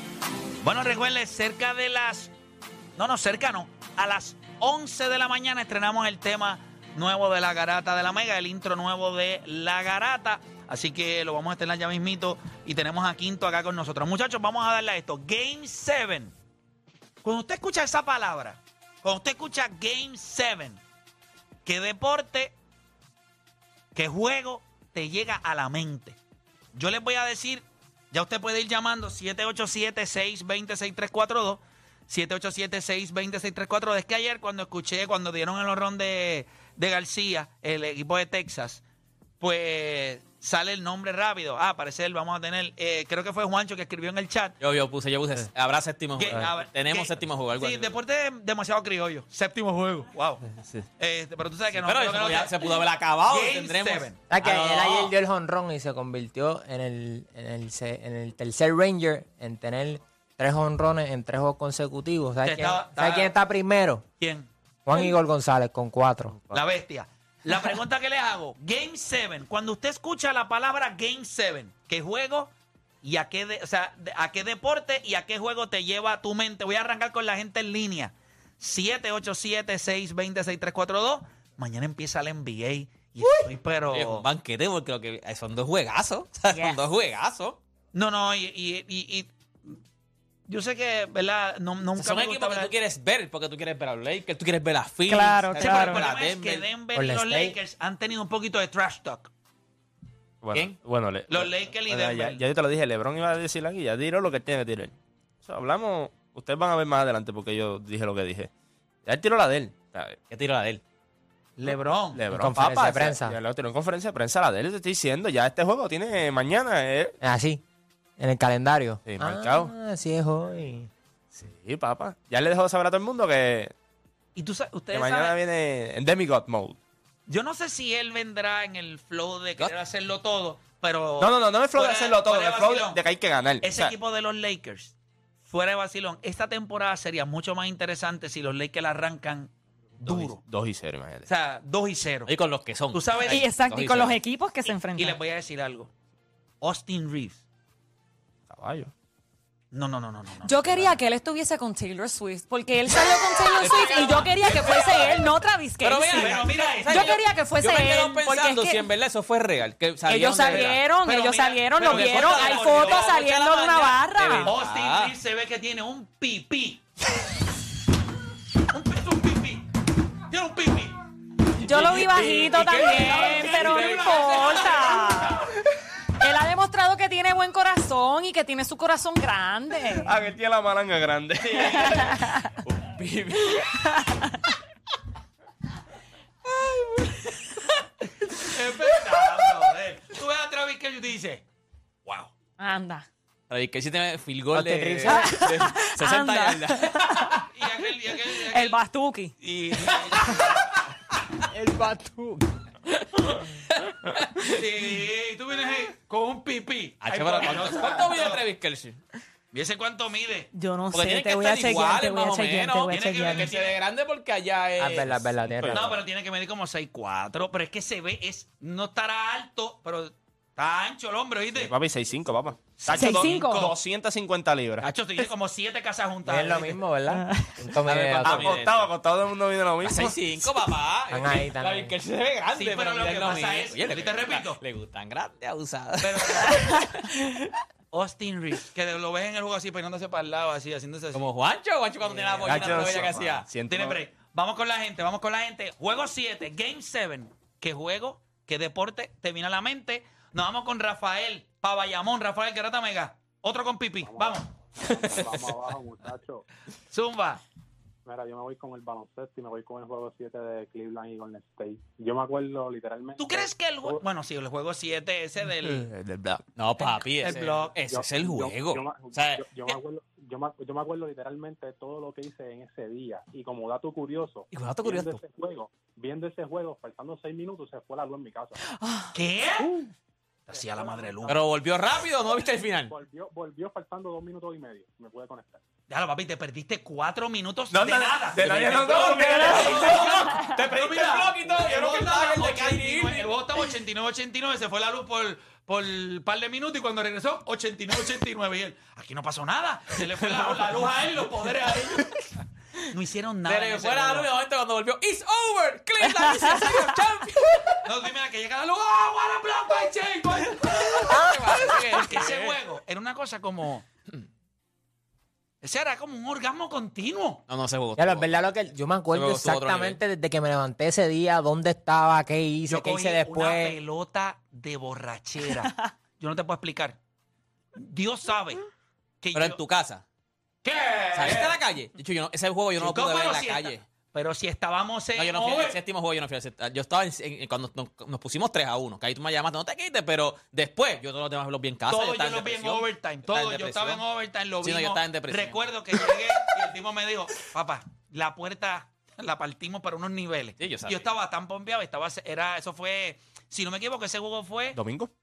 Bueno, recuerden, cerca de las. No, no, cerca no. A las 11 de la mañana estrenamos el tema nuevo de la garata de la Mega, el intro nuevo de la garata. Así que lo vamos a estrenar ya mismito. Y tenemos a Quinto acá con nosotros. Muchachos, vamos a darle a esto. Game 7. Cuando usted escucha esa palabra, cuando usted escucha Game 7, ¿qué deporte, qué juego te llega a la mente? Yo les voy a decir, ya usted puede ir llamando 787-620-6342. 787-620-6342. Es que ayer cuando escuché, cuando dieron el horrón de, de García, el equipo de Texas, pues sale el nombre rápido. Ah, parece él, vamos a tener. eh, creo que fue Juancho que escribió en el chat. Yo, yo puse, yo puse. Habrá séptimo que- juego. a ver, Tenemos que- séptimo juego. Algo Sí, así. deporte demasiado criollo. Séptimo juego. Wow. Sí. Este, pero tú sabes que no. Pero creo eso que no ya te- se pudo haber acabado. Game Tendremos. seven. O sea, que Ah, no, él no. ayer dio el honrón y se convirtió en el, en el, se- en el tercer Ranger en tener tres honrones en tres juegos consecutivos. ¿Sabes, Que quién, estaba- sabes quién está primero? ¿Quién? Juan Igor González con cuatro. La bestia. La pregunta que les hago, Game 7, cuando usted escucha la palabra Game 7, ¿qué juego y a qué, de- o sea, de- a qué deporte y a qué juego te lleva a tu mente? Voy a arrancar con la gente en línea. 787-620-6342. Mañana empieza la NBA. Y estoy, Oye, un pero... banquete, porque lo que, eh, son dos juegazos. O sea, Son Yes. dos juegazos. No, no, y, y- y- y- yo sé que, ¿verdad? No, O nunca sea, son me gusta equipos que hablar- tú quieres ver, porque tú quieres ver a los Lakers, tú quieres ver a Phoenix. Claro, tú Sí, quieres pero claro. el ver a problema es que Denver. Denver y Golden los State. Lakers han tenido un poquito de trash talk. Bueno, ¿Quién? Bueno, le- Los Lakers y bueno, ya, Denver. ya yo te lo dije, LeBron iba a decir aquí, ya tiró lo que tiene que tirar. O sea, hablamos, ustedes van a ver más adelante porque yo dije lo que dije. Ya él tiró la de él. ¿sabes? ¿Qué tiro la de él? LeBron. LeBron, conferencia papá, de o sea, prensa. ya lo tiró en conferencia de prensa la de él, te estoy diciendo, ya este juego tiene mañana. eh. Así, en el calendario. Sí, marcado. Ah, sí es hoy. Sí, papá. Ya le dejó saber a todo el mundo que, Y tú sabes, que ustedes mañana saben- viene en demigod mode. Yo no sé si él vendrá en el flow de querer hacerlo todo, pero No, no, no, no me flow de fuera- hacerlo todo, fuera me de flow vacilón. de que hay que ganar. ese O sea, equipo de los Lakers, fuera de vacilón, esta temporada sería mucho más interesante si los Lakers arrancan dos y- duro. Dos y cero, imagínate. O sea, 2 y 0. Y con los que son. Tú sabes, Y exacto, y con Dos los y cero. equipos que se y les enfrentan. voy a decir algo. Austin Reeves. Caballo. No, no, no, no, no. no. Yo quería que él estuviese con Taylor Swift, porque él salió con Taylor Swift y yo quería que fuese él, no Travis Casey. Pero mira, Pero mira esto. ¿sabes? Yo quería que fuese yo me quedo él, porque pensando es que- si en verdad eso fue real. Que Ellos de verdad. salieron, Pero ellos mira, salieron, pero lo de vieron, fotos hay de fotos Borja, saliendo de una de barra. verdad. Austin Ah. Reeves se ve que tiene un pipí. un, pi- un pipí. Tiene un pipí. Yo lo vi bajito también, pero no importa. Él ha demostrado que tiene buen corazón y que tiene su corazón grande. Ah, que tiene la malanga grande. Es verdad, brother. Tú ves a Travis Kelce y te dices, wow. Anda. Travis Casey tiene field goal de, Austin de Reeves. 60 Anda. yardas. Y aquel, y aquel, y aquel. El Bastuki. Y, El Batu. y- y tú vienes ahí con un pipí. Ah, Ay, chaval, por Dios. ¿cuánto, ¿Cuánto mide Travis Kelsey? ¿Y ese cuánto mide? Yo no Porque sé, tienen que te voy a estar chequear, te iguales, voy más a o chequear, te voy menos. a Tiene que chequear. ver Que se ve grande porque allá es... Ah, es verdad, es verdad, tienes No, razón. pero tiene que medir como 6'4, pero es que se ve, es, no estará alto, pero está ancho el hombre, ¿oíste? Sí, papi, 6'5, papá. Tacho, 6'5". dos- 250 libras. Tacho, tiene como 7 casas juntas. Es lo ¿oíste? mismo, ¿verdad? Cinco Dame millas. pa' mí. Acostado, acostado, todo el mundo viene lo A mismo. 6'5", papá. Están ahí, están Travis ahí. Kelce se ve grande. Sí, pero lo mira, que lo pasa mismo. es- le y te gustan- repito. Le gustan grandes, abusadas. Pero- Austin Reeves, que lo ves en el juego así, peinándose para el lado, así, haciéndose así. Como Juancho, Juancho cuando tenía la boina, Gacho, no veía que eso, hacía. man, siento- Tiene break. Vamos con la gente, vamos con la gente. Juego 7, Game 7. ¿Qué juego? ¿Qué deporte te viene a la mente? Nos vamos con Rafael, Pabayamón, Rafael Garata Mega. Otro con Pipi. Vamos. Vamos abajo, muchachos. Zumba. Mira, yo me voy con el baloncesto y me voy con el juego 7 de Cleveland y Golden State. Yo me acuerdo literalmente. ¿Tú crees que el Yo- Oh. juego... Bueno, sí, el juego 7 ese del... Eh, del bla. No, papi, El ese, blog. ese yo- es el yo- juego. Yo, me- o sea, eh. yo- yo me acuerdo, yo, me, yo me acuerdo literalmente de todo lo que hice en ese día. Y como dato curioso, y cuando te viendo curioso, ese juego, viendo ese juego, faltando seis minutos, se fue la luz en mi casa. ¿Qué? Hacía la madre luna. Pero volvió rápido, ¿no viste el final? Volvió, volvió faltando dos minutos y medio. Me pude conectar. Déjalo, papi, te perdiste cuatro minutos No, de no, no, nada. de nadie, no, no, No, de no, Te pediste Pero mira, el block y todo, yo yo creo no que que estaba el de Kyrie 89, Irving. El juego estaba 89-89, se fue la luz por, por un par de minutos y cuando regresó, 89-89. Y él, aquí no pasó nada. Se le fue la, la luz a él, los poderes a ellos. No hicieron nada. en Pero ese fuera de juego. momento cuando volvió. It's over. Cleveland is the second champion. No, dime la que llega la luz. ¡Ah, what a block by Shea, boy! Porque ese juego era una cosa como... Ese era como un orgasmo continuo. No, no se jugó. Ya, lo- es verdad lo que yo me acuerdo Luego estuvo otro exactamente desde que me levanté ese día, dónde estaba, qué hice, Yo qué cogí hice una después. pelota de borrachera. Yo no te puedo explicar. Dios sabe que Pero yo- en tu casa. ¿Qué? ¿Saliste a la calle? De hecho, yo no- ese juego yo no lo Chico, pude ver en pero la si esta- calle. Pero si estábamos en No, yo no fui al over. séptimo juego, yo no fui al séptimo. Yo estaba en, en- cuando nos, nos pusimos 3 a 1. Que ahí tú me llamaste, no te quites, pero después yo todos los demás los vi en casa. todo yo, estaba lo vi en depresión. overtime. estaba en Todo yo estaba en depresión. overtime, lo Sí, no, yo vimos. estaba en depresión. Recuerdo que llegué y el tipo me dijo, papá, la puerta la partimos para unos niveles. Sí, yo sabía. yo estaba tan pompeado, estaba, era, eso fue, si no me equivoco, ese juego fue ¿Domingo?